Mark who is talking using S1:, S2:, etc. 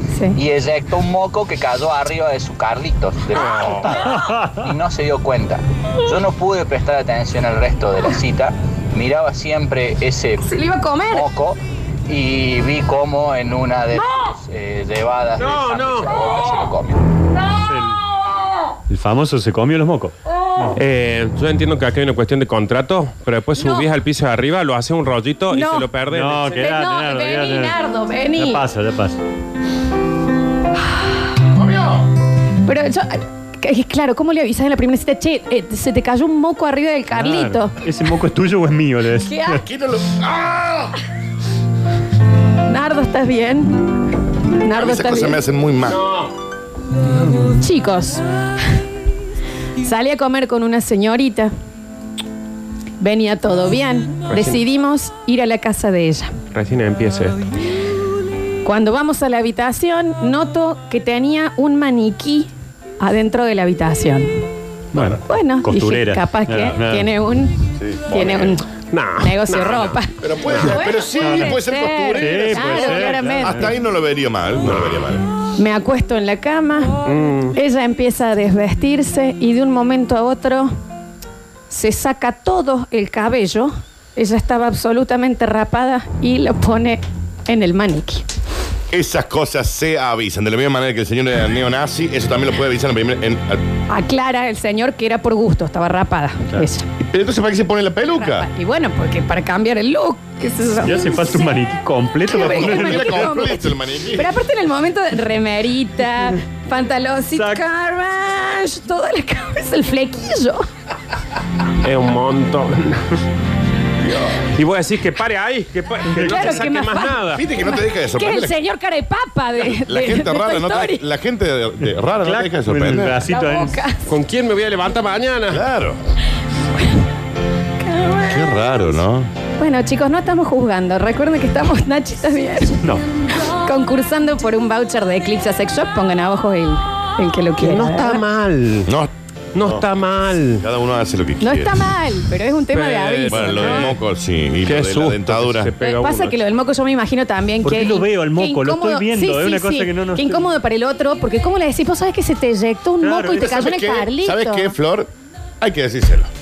S1: Sí.
S2: y eyectó un moco que cayó arriba de su Carlitos de la- y no se dio cuenta. Yo no pude prestar atención al resto de la cita, miraba siempre ese
S1: Se lo iba a comer.
S2: moco y vi cómo en una de las eh, llevadas de
S3: No,
S2: sándwich
S3: no.
S2: a boca se lo comió.
S4: El famoso se comió los mocos.
S3: Eh, yo entiendo que acá hay una cuestión de contrato, pero después
S1: No.
S3: subís al piso de arriba, lo haces un rollito y
S1: No.
S3: se lo perdés.
S4: No,
S3: Ese-
S4: que- Quédate,
S1: no,
S4: Nardo,
S1: vení,
S4: quédate.
S1: Nardo, vení.
S4: Ya pasa, ya pasa.
S1: Pero yo, eh, claro, ¿cómo le avisas en la primera cita? Che, eh, se te cayó un moco arriba del Carlito.
S4: Claro. ¿Ese moco es tuyo o es mío? Le decía.
S1: ¿Qué haces?
S5: Aquí no lo- ¡Ah!
S1: Nardo, ¿estás bien?
S5: A mí
S1: Nardo,
S5: Esas
S1: ¿estás
S5: cosas me
S1: bien?
S5: hacen muy mal.
S1: Chicos, salí a comer con una señorita. Venía todo bien. Decidimos ir a la casa de ella.
S3: Recién empieza esto.
S1: Cuando vamos a la habitación, noto que tenía un maniquí adentro de la habitación.
S4: Bueno,
S1: Bueno, dije,
S4: costurera.
S1: capaz que
S4: Claro, claro.
S1: tiene un, tiene un
S3: No,
S1: negocio de ropa.
S5: Pero puede ser, pero sí, puede ser costurera.
S4: Sí,
S1: Claro,
S4: puede ser,
S1: claramente.
S5: Hasta ahí no lo vería mal, no lo vería mal.
S1: Me acuesto en la cama,
S4: Mm.
S1: ella empieza a desvestirse y de un momento a otro se saca todo el cabello. Ella estaba absolutamente rapada y lo pone en el maniquí.
S5: Esas cosas se avisan. De la misma manera que el señor era neonazi, eso también lo puede avisar en la primera- en- al-
S1: Aclara el señor que era por gusto, estaba rapada ella.
S5: Pero entonces, ¿para qué se pone la peluca?
S1: Y bueno, porque para cambiar el look, qué sé yo.
S4: Ya hace falta un maniquí completo para
S1: Qué
S5: Porque
S1: bello.
S5: Era
S4: poner.
S1: maniquí
S5: completo
S1: completo.
S5: el maniquí.
S1: Pero aparte en el momento de remerita, pantaloncito,
S4: Sac-
S1: carvage, toda la cabeza, el flequillo.
S3: Es un montón. y vos decís que pare ahí, que, pa- que
S1: Claro,
S3: no
S1: que
S3: te saque
S1: más
S3: más,
S1: fa-
S3: nada.
S5: Viste que no te deja de
S1: Que es el
S5: sorprender.
S1: señor cara de papa de,
S5: La
S1: de- de
S5: gente
S1: Toy
S5: rara no
S1: Story.
S5: te, la gente de- de- rara no te deja de
S4: Con el
S5: sorprender.
S4: bracito
S1: La
S4: en-
S1: boca.
S3: ¿Con quién me voy a levantar mañana?
S5: Claro. Qué raro, ¿no?
S1: Bueno, chicos, no estamos juzgando. Recuerden que estamos, Nachi, ¿estás bien?
S4: No.
S1: Concursando por un voucher de Eclipse Sex Shop. Pongan abajo el, el que lo
S3: Que
S1: quiera.
S3: no está
S1: ¿verdad?
S3: mal.
S5: No,
S3: No, está mal.
S5: cada uno hace lo que
S1: No
S5: quiere.
S1: está mal, pero es un tema de
S3: Pero,
S1: aviso.
S5: Bueno, lo
S1: ¿no?
S5: del moco, sí. Y
S3: Qué
S5: lo de la
S3: susto que
S5: dentadura.
S3: se
S1: Lo que
S3: pega
S1: pasa
S3: uno.
S1: que lo del moco yo me imagino también
S4: ¿Por
S1: que.
S4: qué lo veo al
S1: que
S4: moco? Lo
S1: incómodo-
S4: estoy viendo, es una cosa que no- no
S1: Qué
S4: estoy-
S1: incómodo para el otro, porque ¿cómo le decís? Vos sabés que se te eyectó un
S4: Claro,
S1: moco y te
S5: Pero
S1: cayó en el
S5: qué?
S1: carlito.
S5: ¿Sabes qué, Flor? Hay que decírselo.